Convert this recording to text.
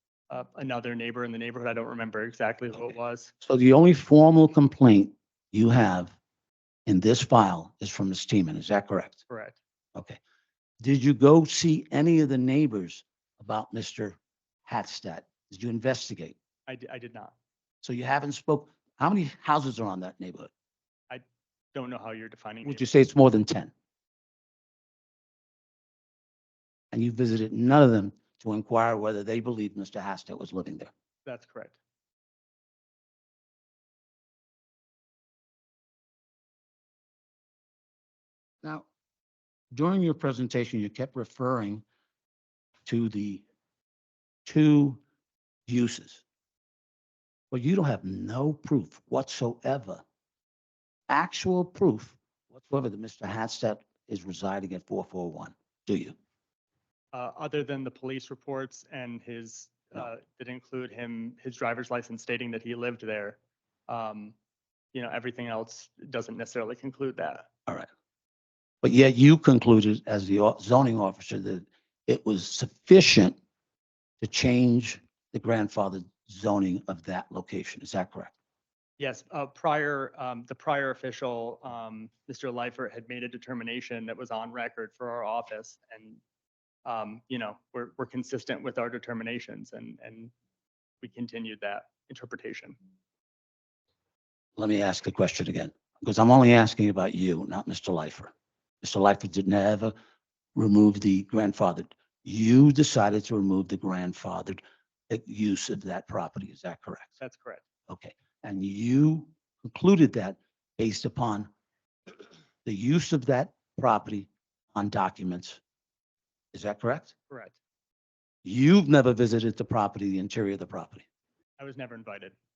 uh, another neighbor in the neighborhood. I don't remember exactly who it Okay. was. So the only formal complaint you have in this file is from Ms. Teeman, is that correct? Correct. Okay. Did you go see any of the neighbors about Mr. Hatstat? Did you investigate? I, di- I did not. So you haven't spoke, how many houses are on that neighborhood? Don't know how you're defining. Would you neighbor. say it's more than 10? And you visited none of them to inquire whether they believed Mr. Hatstat was living there? That's correct. Now, during your presentation, you kept referring to the two uses. But you don't have no proof whatsoever, actual proof whatsoever that Mr. Hatstat is residing at 441, do you? Uh, other than the police reports and his, No. uh, that include him, his driver's license stating that he lived there. Um, you know, everything else doesn't necessarily conclude that. But yet you concluded as the au- zoning officer that it was sufficient to change the grandfathered zoning of that location. Is that correct? Yes, uh, prior, um, the prior official, um, Mr. Lifer had made a determination that was on record for our office and, um, you know, we're, we're consistent with our determinations and, and we continued that interpretation. let me ask the question again, because I'm only asking about you, not Mr. Lifer. Mr. Lifer did never remove the grandfathered. You decided to remove the grandfathered uh, use of that property. Is that correct? That's correct. Okay. And you concluded that based upon the use of that property on documents. Is that correct? Correct. You've never visited the property, the interior of the property. I was never invited.